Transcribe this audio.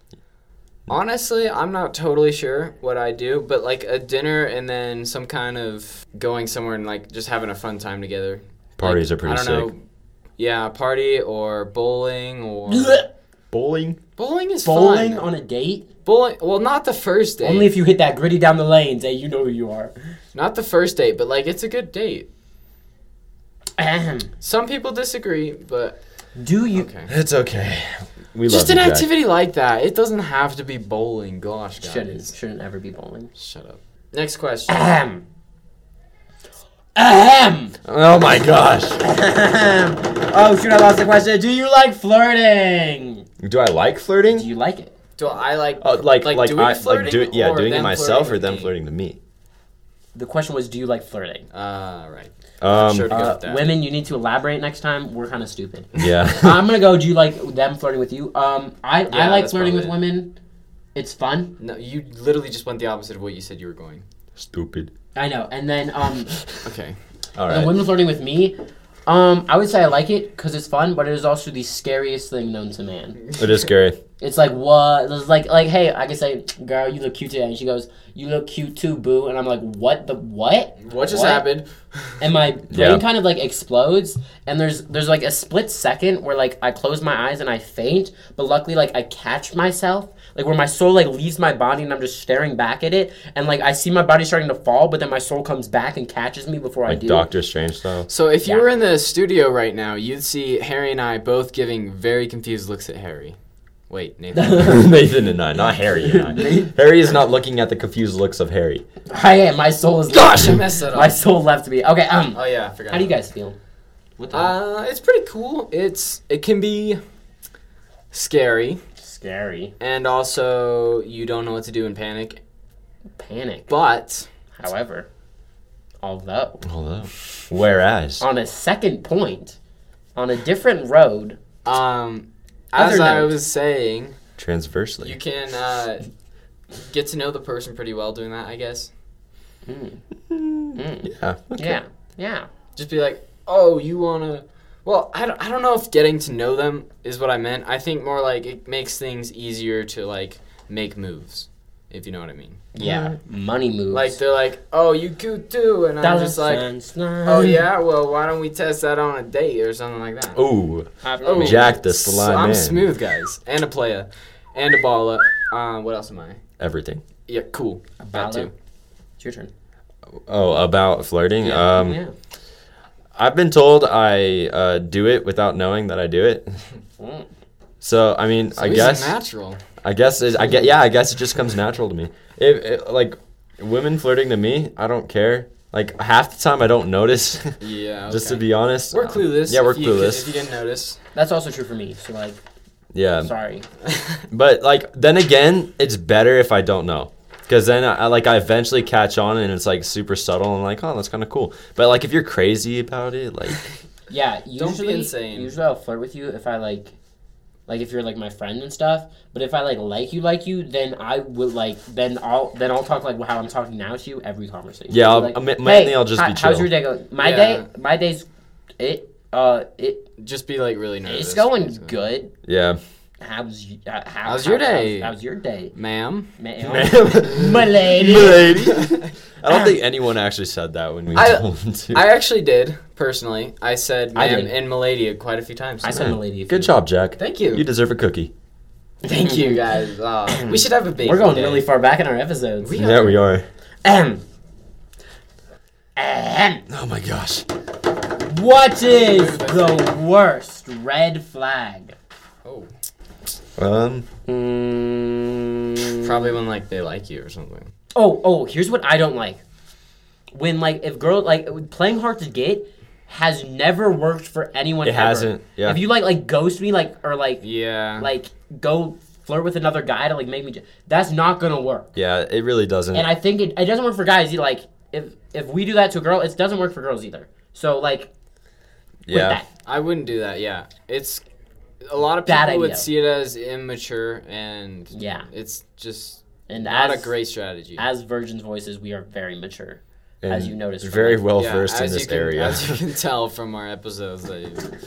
Honestly, I'm not totally sure what I do, but like a dinner and then some kind of going somewhere and like just having a fun time together. Parties Like, are pretty I don't sick. Know, yeah, a party or bowling or Bowling. bowling is Bowling fun. on a date? bowling. Well, not the first date. Only if you hit that gritty down the lanes. Hey, you know who you are. not the first date, but like it's a good date. Ahem. Some people disagree, but Do you? okay. It's okay. We Just love an you, Jack. activity like that. It doesn't have to be bowling. Gosh, guys. Shouldn't shouldn't ever be bowling. Shut up. Next question. Ahem. Ahem. Oh my gosh. Ahem. Oh shoot! I lost the question. Do you like flirting? Do I like Do flirting? you like it? Do I like? Oh, like like Like like, doing I, like flirting do it, yeah, or doing it them myself flirting or them with me? flirting to me. The question was, do you like flirting? Uh, right. Um, Sure to go Uh, with that. women, you need to elaborate next time. We're kind of stupid. yeah. I'm gonna go. Do you like them flirting with you? Um, I, I Yeah, like that's flirting with probably women. It's fun. No, you literally just went the opposite of what you said you were going. Stupid. I know. And then um, Okay. All the right. women flirting with me, Um, I would say I like it because it's fun, but it is also the scariest thing known to man. It is scary. It's like what? It's like like hey, I can say, "Girl, you look cute today," and she goes, "You look cute too, boo," and I'm like, "What the what?" What just What? happened? And my brain Yeah. kind of like explodes, and there's there's like a split second where like I close my eyes and I faint, but luckily like I catch myself, like where my soul like leaves my body and I'm just staring back at it, and like I see my body starting to fall, but then my soul comes back and catches me before I Like do. Doctor Strange style. So if you Yeah. were in the studio right now, you'd see Harry and I both giving very confused looks at Harry. Wait, Nathan. Nathan and I, not Harry and I. Harry is not looking at the confused looks of Harry. I am. My soul is. Gosh, I messed that My up. soul left me. Okay. Um. Oh yeah, I forgot. How do you guys feel? What the? Uh, it's pretty cool. It's it can be scary, Scary. and also you don't know what to do in panic. Panic. But However, although Hello. Whereas. on a second point, on a different road, um, as Other I note. was saying, transversely. you can uh, get to know the person pretty well doing that. I guess Hmm. yeah. okay. hmm, yeah, yeah, just be like, oh, you wanna. Well, I don't, I don't know if getting to know them is what I meant. I think more like it makes things easier to like make moves, if you know what I mean. yeah, money moves. Like they're like, oh, you cute too, and I'm just like, Oh Um, yeah, well why don't we test that on a date or something like that? Ooh, Oh, Jack the s- Slime I'm Man. smooth, guys, and a player, and a baller. Uh, what else am I? everything. Yeah, cool. That About too. It's your turn. Oh, about flirting. Yeah. um, yeah. I've been told I uh, do it without knowing that I do it. Mm. So I mean, I This is guess natural. I guess it, I get yeah. I guess it just comes natural to me. If it, like women flirting to me, I don't care. Like half the time, I don't notice. Yeah. Just to okay. be honest. We're clueless. Yeah, we're if you could- clueless. If you didn't notice. That's also true for me. So like, Yeah. sorry. But like then again, it's better if I don't know. Cause then I I- like I eventually catch on and it's like super subtle and like oh that's kind of cool. But like if you're crazy about it, like Yeah, usually, Don't be insane. Usually I'll flirt with you if I like, like if you're like my friend and stuff. But if I like like you, like you, then I will like then I'll then I'll talk like how I'm talking now to you every conversation. Yeah, I'll- like, I mean, mainly I'll just how- be How's chill." your day going? My Yeah. day, my day's it. Uh, it Just be like really nervous. it's going basically. good. yeah. How's you, uh, how, How's your how- day? How's, how's your day, um, Ma'am. man? My lady. I don't think anyone actually said that when we I- told them to. I actually did personally. I said I ma'am did. and milady quite a few times. I said milady. if Good you- job, Jack. Thank you. You deserve a cookie. Thank you guys. Aw, we should have a baby. We're going day. really far back in our episodes. We- Yeah, we are. Ahem. Ahem. Oh my gosh. What is the worst red flag? Oh. Um. Mm. Probably when like they like you or something. Oh, oh, here's what I don't like. When like if girl like playing hard to get has never worked for anyone. It ever. hasn't, yeah. If you like like ghost me like or like Yeah. like go flirt with another guy to like make me, j- that's not gonna work. Yeah, it really doesn't. And I think it, it doesn't work for guys. either. Like if if we do that to a girl, it doesn't work for girls either. So like quit yeah. that. I wouldn't do that. Yeah, it's a lot of people Bad would idea. see it as immature, and Yeah. it's just And not as, a great strategy. as virgins voices, we are very mature. And as you noticed from very that. well Yeah, versed in as you this can- area. Um, as you can tell from our episodes. That you,